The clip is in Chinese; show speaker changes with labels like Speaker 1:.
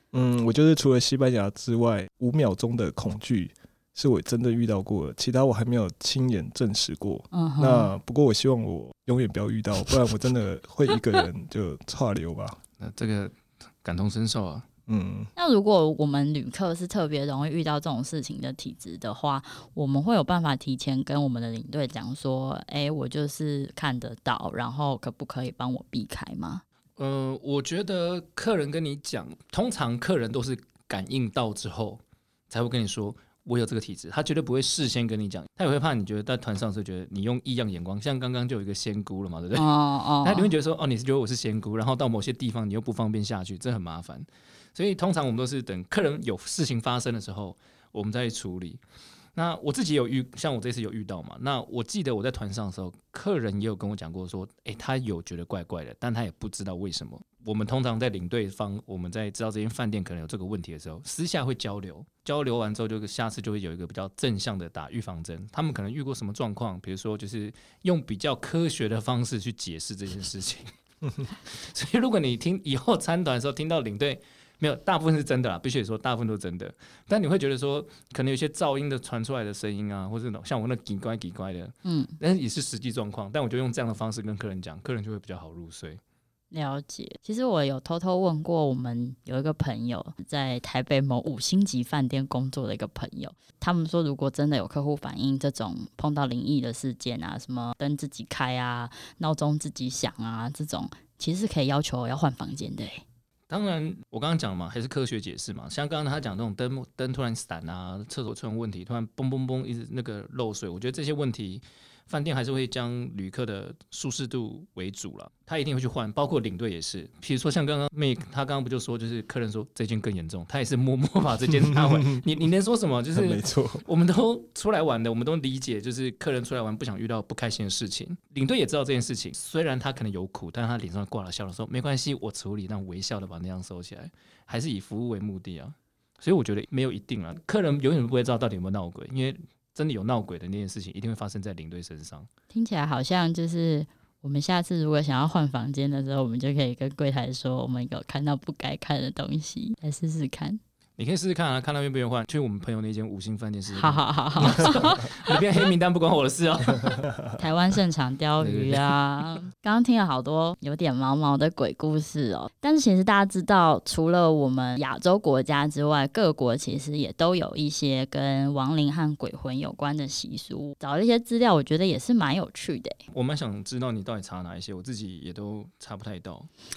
Speaker 1: 嗯，我就是除了西班牙之外，五秒钟的恐惧是我真正遇到过的，其他我还没有亲眼证实过。
Speaker 2: 嗯哼，
Speaker 1: 那不过我希望我永远不要遇到，不然我真的会一个人就岔流吧。
Speaker 3: 那这个感同身受啊，
Speaker 1: 嗯，
Speaker 2: 那如果我们旅客是特别容易遇到这种事情的体质的话，我们会有办法提前跟我们的领队讲说，哎、我就是看得到，然后可不可以帮我避开吗？
Speaker 3: 呃，我觉得客人跟你讲，通常客人都是感应到之后才会跟你说。我有这个体质，他绝对不会事先跟你讲，他也会怕你觉得在团上是觉得你用异样眼光，像刚刚就有一个仙姑了嘛，对不
Speaker 2: 哦
Speaker 3: 对？
Speaker 2: 哦，
Speaker 3: 他你会觉得说，哦，你是觉得我是仙姑，然后到某些地方你又不方便下去，这很麻烦。所以通常我们都是等客人有事情发生的时候，我们再去处理。那我自己有遇，像我这次有遇到嘛？那我记得我在团上的时候，客人也有跟我讲过说，诶，他有觉得怪怪的，但他也不知道为什么。我们通常在领队方，我们在知道这间饭店可能有这个问题的时候，私下会交流，交流完之后就下次就会有一个比较正向的打预防针。他们可能遇过什么状况，比如说就是用比较科学的方式去解释这件事情。所以如果你听以后参团的时候听到领队没有，大部分是真的啦，必须得说大部分都是真的。但你会觉得说，可能有一些噪音的传出来的声音啊，或者那种像我那叽乖叽乖的，
Speaker 2: 嗯，
Speaker 3: 但是也是实际状况。但我就用这样的方式跟客人讲，客人就会比较好入睡。
Speaker 2: 了解，其实我有偷偷问过我们有一个朋友在台北某五星级饭店工作的一个朋友，他们说如果真的有客户反映这种碰到灵异的事件啊，什么灯自己开啊、闹钟自己响啊这种，其实是可以要求要换房间的、欸。
Speaker 3: 当然，我刚刚讲嘛，还是科学解释嘛。像刚刚他讲那种灯灯突然闪啊，厕所出现问题，突然嘣嘣嘣一直那个漏水，我觉得这些问题，饭店还是会将旅客的舒适度为主了，他一定会去换，包括领队也是。比如说像刚刚 m a k 他刚刚不就说，就是客人说这件更严重，他也是默默把这件拿回。你你能说什么？就 是
Speaker 1: 没错，
Speaker 3: 我们都出来玩的，我们都理解，就是客人出来玩不想遇到不开心的事情。领队也知道这件事情，虽然他可能有苦，但他脸上挂了笑容，说没关系，我处理，让微笑的把那样收起来，还是以服务为目的啊。所以我觉得没有一定啊，客人永远不会知道到底有没有闹鬼，因为真的有闹鬼的那件事情，一定会发生在领队身上。
Speaker 2: 听起来好像就是我们下次如果想要换房间的时候，我们就可以跟柜台说我们有看到不该看的东西，来试试看。
Speaker 3: 你可以试试看啊，看他愿不愿意换。去我们朋友那间五星饭店试试
Speaker 2: 好
Speaker 3: 看，
Speaker 2: 好好好，
Speaker 3: 里面黑名单不关我的事啊。
Speaker 2: 台湾盛产鲷鱼啊！刚刚听了好多有点毛毛的鬼故事哦，但是其实大家知道，除了我们亚洲国家之外，各国其实也都有一些跟亡灵和鬼魂有关的习俗。找了一些资料，我觉得也是蛮有趣的。欸
Speaker 3: 我蛮想知道你到底查哪一些，我自己也都查不太到。